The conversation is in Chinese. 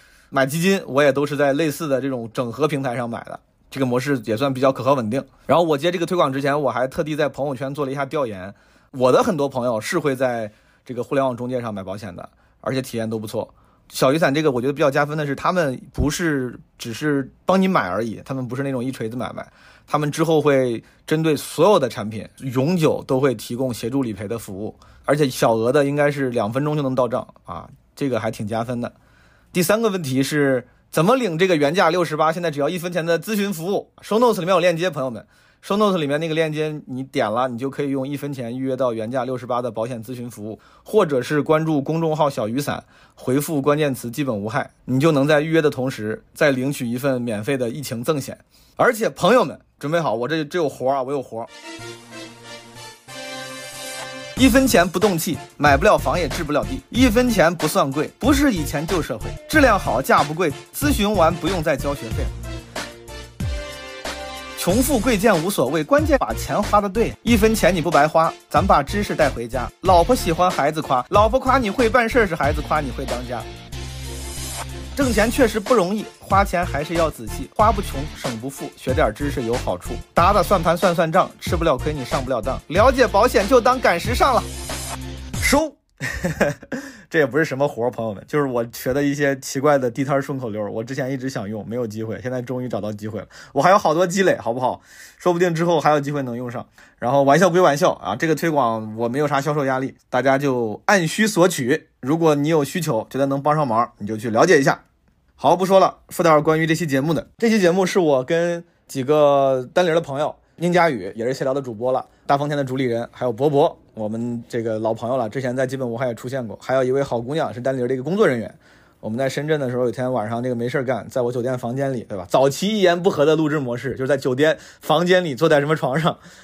买基金，我也都是在类似的这种整合平台上买的。这个模式也算比较可靠稳定。然后我接这个推广之前，我还特地在朋友圈做了一下调研，我的很多朋友是会在这个互联网中介上买保险的，而且体验都不错小雨伞这个我觉得比较加分的是，他们不是只是帮你买而已，他们不是那种一锤子买卖，他们之后会针对所有的产品永久都会提供协助理赔的服务，而且小额的应该是两分钟就能到账啊，这个还挺加分的。第三个问题是怎么领这个原价六十八，现在只要一分钱的咨询服务，show notes 里面有链接，朋友们。show notes 里面那个链接，你点了，你就可以用一分钱预约到原价六十八的保险咨询服务，或者是关注公众号“小雨伞”，回复关键词“基本无害”，你就能在预约的同时再领取一份免费的疫情赠险。而且朋友们，准备好，我这这有活儿啊，我有活儿。一分钱不动气，买不了房也治不了地，一分钱不算贵，不是以前旧社会，质量好价不贵，咨询完不用再交学费了。穷富贵贱无所谓，关键把钱花的对。一分钱你不白花，咱把知识带回家。老婆喜欢孩子夸，老婆夸你会办事儿是孩子夸你会当家。挣钱确实不容易，花钱还是要仔细，花不穷，省不富，学点知识有好处。打打算盘算算账，吃不了亏你上不了当。了解保险就当赶时尚了。收。 这也不是什么活儿，朋友们，就是我学的一些奇怪的地摊顺口溜儿。我之前一直想用，没有机会，现在终于找到机会了。我还有好多积累，好不好？说不定之后还有机会能用上。然后玩笑归玩笑啊，这个推广我没有啥销售压力，大家就按需索取。如果你有需求，觉得能帮上忙，你就去了解一下。好，不说了，说点关于这期节目的。这期节目是我跟几个单林的朋友，宁佳宇也是闲聊的主播了，大风天的主理人，还有博博，我们这个老朋友了，之前在基本无害也出现过，还有一位好姑娘是单林的一个工作人员。我们在深圳的时候，有一天晚上这个没事儿干，在我酒店房间里，对吧？早期一言不合的录制模式，就是在酒店房间里坐在什么床上，